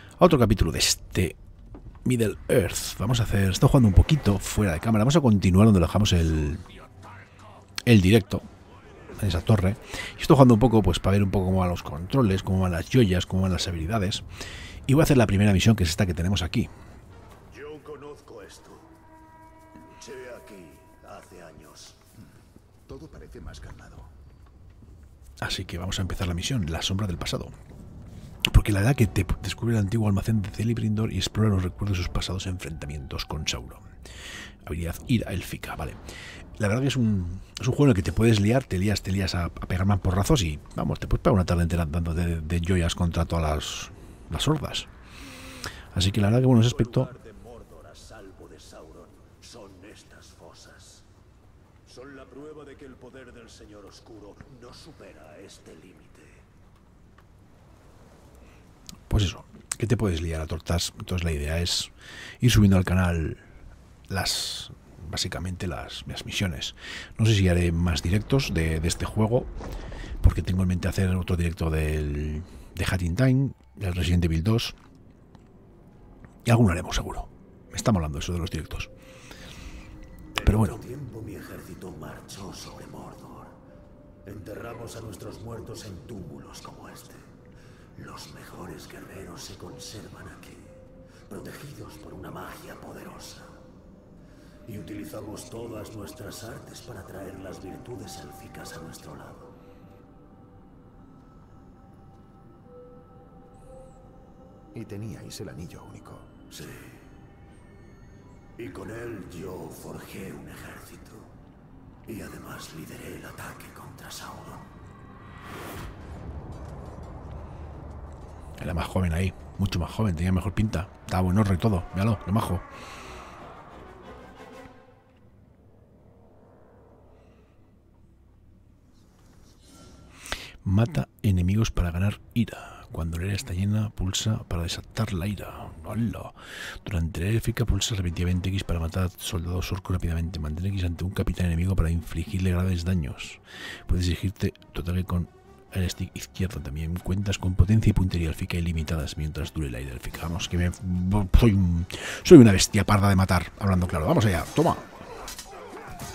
a otro capítulo de este Middle Earth. Vamos a hacer, estoy jugando un poquito fuera de cámara, vamos a continuar donde dejamos el, el directo, en esa torre. Y estoy jugando un poco pues para ver un poco cómo van los controles, cómo van las joyas, cómo van las habilidades. Y voy a hacer la primera misión que es esta que tenemos aquí. Así que vamos a empezar la misión, la sombra del pasado. Porque la edad que te descubre el antiguo almacén de Celebrindor y explora los recuerdos de sus pasados enfrentamientos con Sauron. Habilidad ira élfica, vale. La verdad que es un, es un juego en el que te puedes liar, te lías, te lías a, a pegar más porrazos y vamos, te puedes pegar una tarde entera dando de, joyas contra todas las, las hordas. Así que la verdad que bueno, ese aspecto Lugar de Mordor a salvo de Sauron son estas fosas. Son la prueba de que el poder del Señor Oscuro no supera este límite. Pues eso, que te puedes liar a tortas. Entonces la idea es ir subiendo al canal las básicamente las, misiones. No sé si haré más directos de, este juego, porque tengo en mente hacer otro directo del, de Hatting Time, del Resident Evil 2. Y alguno haremos seguro. Me está molando eso de los directos. Pero bueno, tiempo mi ejército marchó sobre Mordor. Enterramos a nuestros muertos en túmulos como este. Los mejores guerreros se conservan aquí, protegidos por una magia poderosa. Y utilizamos todas nuestras artes para traer las virtudes élficas a nuestro lado. Y teníais el anillo único. Sí. Y con él yo forjé un ejército. Y además lideré el ataque contra Sauron. Era más joven ahí, mucho más joven, tenía mejor pinta. Estaba buen horro y todo, míralo, qué majo. Mata enemigos para ganar ira. Cuando la ira está llena, pulsa para desatar la ira. ¡Hala! Durante la élfica, pulsa repetidamente X para matar soldados orcos rápidamente. Mantén X ante un capitán enemigo para infligirle graves daños. Puedes dirigirte total con el stick izquierdo. También cuentas con potencia y puntería élfica ilimitadas mientras dure la ira élfica. Vamos, que me, soy, un- soy una bestia parda de matar, hablando claro. Vamos allá, toma.